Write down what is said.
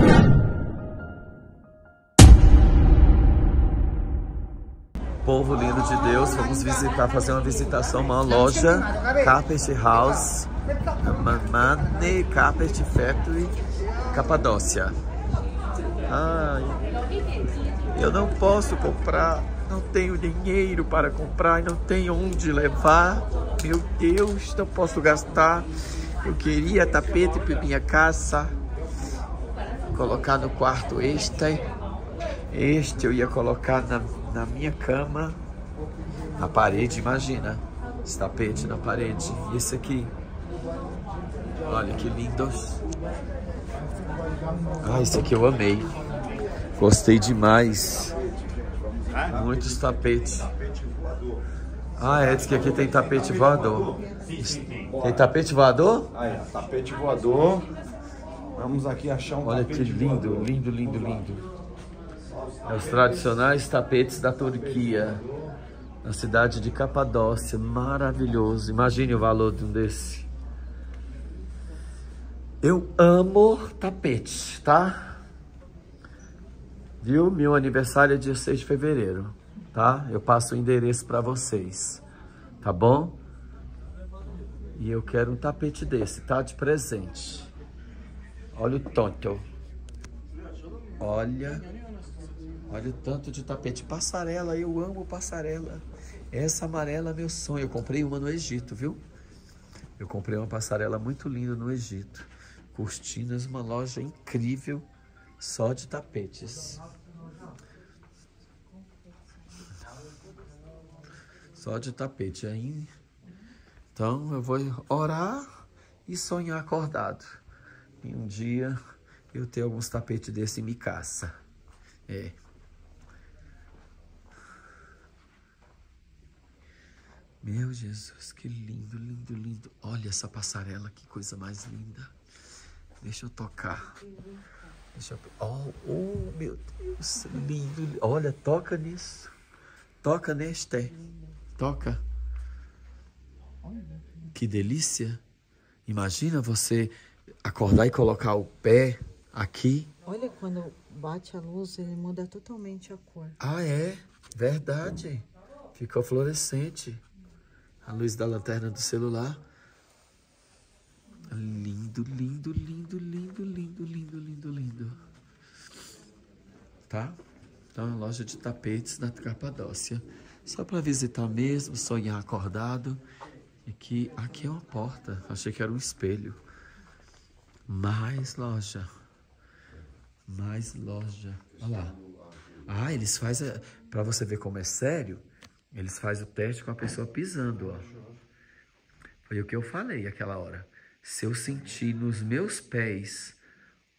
Povo lindo de Deus, vamos visitar, fazer uma visitação, uma loja Carpet House, Money Carpet Factory, Capadócia. Ai, eu não posso comprar, não tenho dinheiro para comprar, não tenho onde levar. Meu Deus, não posso gastar. Eu queria tapete para minha casa, colocar no quarto este. Este eu ia colocar na, na minha cama, na parede, imagina. Esse tapete na parede. Esse aqui. Olha que lindos. Ah, esse aqui eu amei. Gostei demais. Muitos tapetes. Ah, é, diz que aqui tem tapete voador. Tem tapete voador? Aí, ó, tapete voador. Vamos aqui achar um Olha que lindo, lindo, lindo, lindo. É os tradicionais tapetes da Turquia, na cidade de Capadócia. Maravilhoso. Imagine o valor de um desse. Eu amo tapetes, tá? Viu? Meu aniversário é dia 6 de fevereiro, tá? Eu passo o endereço para vocês, tá bom? E eu quero um tapete desse, tá? De presente. Olha o tonto. Olha. Olha o tanto de tapete. Passarela, eu amo passarela. Essa amarela é meu sonho. Eu comprei uma no Egito, viu? Eu comprei uma passarela muito linda no Egito. Cortinas, uma loja incrível só de tapetes. Só de tapete aí. Então eu vou orar e sonhar acordado. E um dia eu ter alguns tapetes desse em minha casa. É. Meu Jesus, que lindo, lindo, lindo. Olha essa passarela, que coisa mais linda. Deixa eu tocar. Deixa eu... Oh, oh, meu Deus, lindo. Olha, toca nisso. Toca neste. Toca. Que delícia. Imagina você acordar e colocar o pé aqui. Olha, quando bate a luz, ele muda totalmente a cor. Ah, é? Verdade. Ficou fluorescente. A luz da lanterna do celular. Lindo, lindo, lindo, lindo, lindo, lindo, lindo, lindo. Tá? Então, é uma loja de tapetes na Capadócia. Só para visitar mesmo, sonhar acordado. E que aqui é uma porta. Achei que era um espelho. Mais loja. Mais loja. Olha lá. Ah, eles fazem. Para você ver como é sério, eles fazem o teste com a pessoa pisando, ó. Foi o que eu falei aquela hora. Se eu sentir nos meus pés